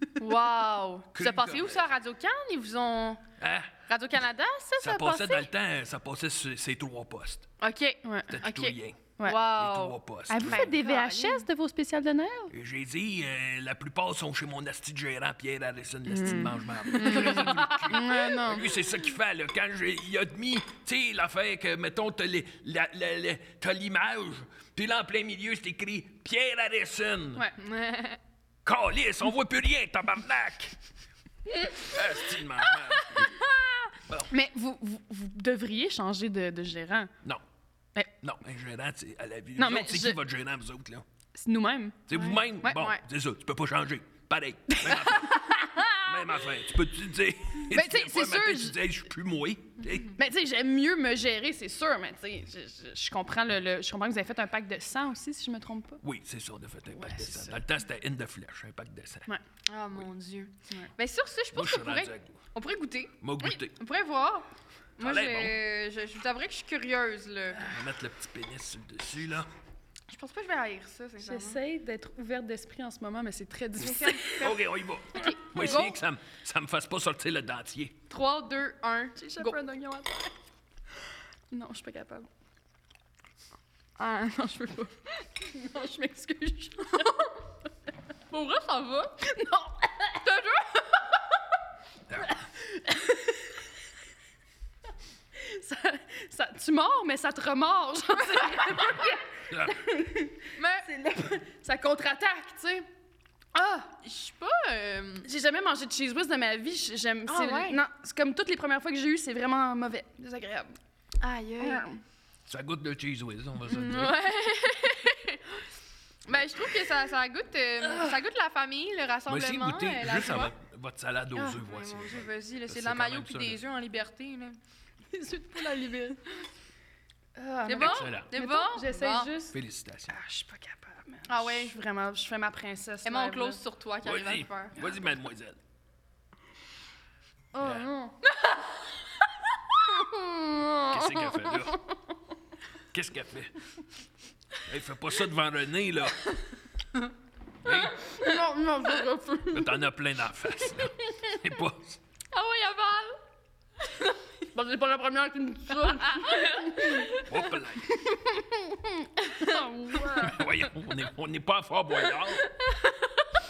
Wow. Cru Ça a passé où, comme- ça, à Radio-Can? Ils vous ont... Hein? Radio-Canada, ça, ça, Ça a passait passé? dans le temps, ça passait sur ces trois postes. OK. Ouais. C'était tout Ok. ou rien. Ouais. Les Wow. trois postes. Avez-vous Ben, fait des Colin. VHS de vos spéciales de Noël? Et J'ai dit, euh, la plupart sont chez mon asti de gérant, Pierre Harrison, l'asti de mangement. Lui, Mm. non. c'est ça qu'il fait, là. Quand j'ai- il a mis, tu sais, l'affaire que, mettons, t'as les- la- la- la- t'as l'image, puis là, en plein milieu, c'est écrit Pierre Harrison. Ouais. Calice, on voit plus rien, tabarnak! Ah, asti de mangement. Mais vous, vous, vous devriez changer de, de gérant. Non. Mais- Non, un gérant, c'est à la vie. Non, Vous mais autres, c'est je- qui votre gérant, vous autres, là? C'est nous-mêmes. C'est vous-même. Ouais, bon, ouais. c'est ça. Tu peux pas changer. Pareil. Même affaire. Même affaire. Tu peux tu dire. Ben, tu sais, Tu peux pas c'est un matin, sûr, Mm-hmm. Tu je- dis, Hey, je suis plus moué. Tu sais, Mais Ben, tu sais, j'aime mieux me gérer, c'est sûr, mais tu sais, je, je- je comprends le, le- je comprends que vous avez fait un pack de sang aussi, si je me trompe pas. Oui, c'est ça, on a fait un pack de c'est sang. ça. Dans le temps, c'était in the flesh, un pack de sang. Ouais. Ah, mon Dieu. Ben, sur ça, je Moi, pense je suis qu'on rendu pourrait, à goût. on pourrait goûter. M'a Oui, goûté. on pourrait voir. Moi, a je, je, je vous avouerai que je suis curieuse, là. On va mettre le petit pénis sur le dessus, là. Je pense pas que je vais haïr ça, sincèrement. J'essaie d'être ouverte d'esprit en ce moment, mais c'est très difficile. Comme- OK, on y va. On va Go. essayer que ça me, ça me fasse pas sortir le dentier. 3, 2, 1, go. un oignon à terre. Non, je suis pas capable. Ah, non, je peux pas. Non, je m'excuse. Pour vrai, ça va. Non. Je te jure. Ça- ça- tu mords, mais ça te remord. genre, Ah, Mais c'est le- ça contre-attaque, tu sais. Ah! je suis pas. euh, J'ai jamais mangé de cheese whiz de ma vie. j- J'aime. Ah c'est- ouais? Non, c'est comme toutes les premières fois que j'ai eu, c'est vraiment mauvais, désagréable. Aïe, Ça goûte le cheese whiz, on va se le dire. Ouais. ben, je trouve que ça, ça goûte, Ah. euh, ça goûte la famille, le On va essayer de rassemblement, goûter euh, la juste à joie. votre, votre salade aux Ah, œufs, mais ben, voici. mon Dieu, Vas-y, là, Ça, c'est de c'est la quand mayo même puis ça, des œufs en liberté. là. Les yeux de poule à l'huile. Ah, C'est mais- bon? Excellent. C'est bon? Mettons, J'essaie Bon. juste. Félicitations. Ah, je suis pas capable. man. Ah ouais? Je suis vraiment. Je fais ma princesse. Emma, on live, là. close sur toi qui arrive à le Vas-y, faire. vas-y, mademoiselle. Oh Ah. non. Qu'est-ce qu'elle fait là? Qu'est-ce qu'elle fait? Elle fait pas ça devant René, là. non, non, je veux plus. Là, T'en as plein d'en face, là. C'est pas... Ah ouais, il avale! Bon, c'est pas la première qui me dit ça. Hop là. Oh, Voyons, on est- on n'est pas à Fort Boyard.